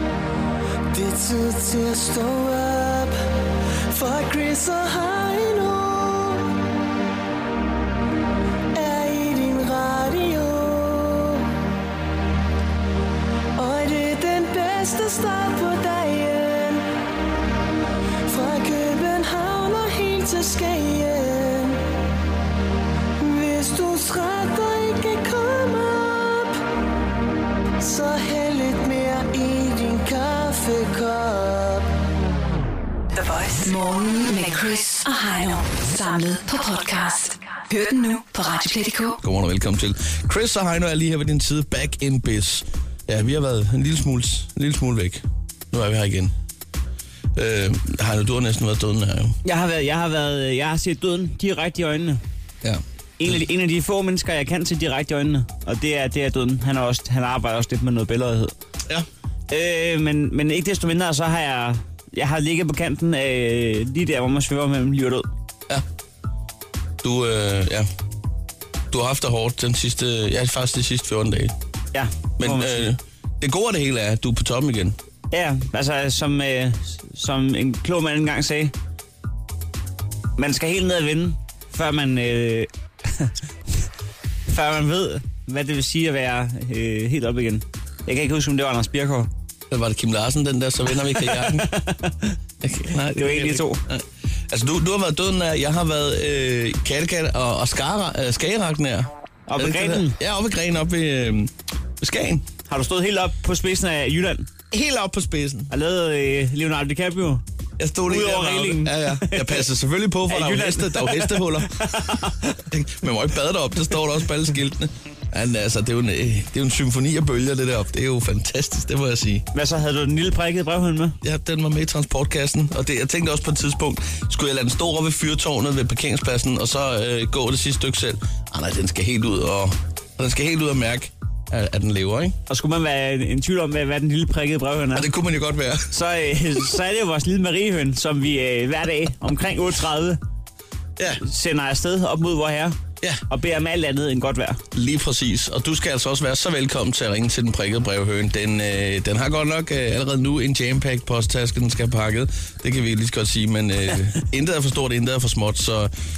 altid til at stå op For Chris og Heino Er i din radio Og det er den bedste start på dagen Fra København og helt til Skagen Hvis du er træt og ikke kan komme op Så hæld lidt mere i din kaffekop The Voice. Morgen med Chris og Heino. Samlet på podcast. Hør den nu på Radioplay.dk. Godmorgen og velkommen til. Chris og Heino er lige her ved din side, back in biz. Ja, vi har været en lille smule, en lille smule væk. Nu er vi her igen. Øh, Heino, du har næsten været døden her jo. Jeg har, været, jeg, har været, jeg har set døden direkte i øjnene. Ja. En af, de, en af de få mennesker, jeg kan se direkte i øjnene, og det er, det er døden. Han, er også, han arbejder også lidt med noget bælgerhed. Ja. Øh, men, men ikke desto mindre, så har jeg, jeg har ligget på kanten af øh, lige der, hvor man svæver mellem liv og død. Ja. Du, øh, ja. Du har haft det hårdt den sidste, ja, faktisk de sidste 14 dage. Ja, Men må man sige. øh, det gode af det hele er, at du er på toppen igen. Ja, altså som, øh, som en klog mand engang sagde, man skal helt ned og vinde, før man, øh, før man ved, hvad det vil sige at være øh, helt op igen. Jeg kan ikke huske, om det var Anders Birkhoff. Hvad var det, Kim Larsen, den der, så vinder vi karrieren? Okay, nej, Det var en af de to. Nej. Altså, du, du har været døden af, jeg har været øh, Kattegat og, og skara, øh, Skagerak nær. Oppe Er det ved ikke det grenen? der? Ja, oppe ved grenen, oppe ved, øh, ved Skagen. Har du stået helt op på spidsen af Jylland Helt op på spidsen. og lavet øh, Leonardo DiCaprio? Jeg stod lige Ud over deroppe. reglingen. Ja, ja. Jeg passer selvfølgelig på, for Ja, der er, jo Jylland. heste, der er jo hestehuller. Man må ikke bade derop, det står der også på alle skiltene. Men altså, det er, jo en, øh, det er jo en symfoni af bølger, det deroppe. Det er jo fantastisk, det må jeg sige. Hvad så, havde du den lille prikkede brevhund med? Ja, den var med i transportkassen, og det, jeg tænkte også på et tidspunkt, skulle jeg lade den stå over ved fyrtårnet ved parkeringspladsen, og så øh, gå det sidste stykke selv? Ah, nej, den skal helt ud og, og den skal helt ud og mærke, at, at den lever, ikke? Og skulle man være en, en tvivl om, hvad, hvad den lille prikkede brevhund er? Og det kunne man jo godt være. Så, øh, så er det jo vores lille Mariehøn, som vi øh, hver dag omkring 8.30 Ja, sender afsted op mod vor herre Ja. og beder om alt andet end godt vejr. lige præcis. Og du skal altså også være så velkommen til at ringe til den prikkede brevhøen. Den, øh, den har godt nok øh, allerede nu en jam-pack posttaske, den skal have pakket. Det kan vi lige så godt sige, men øh, intet er for stort, intet er for småt, så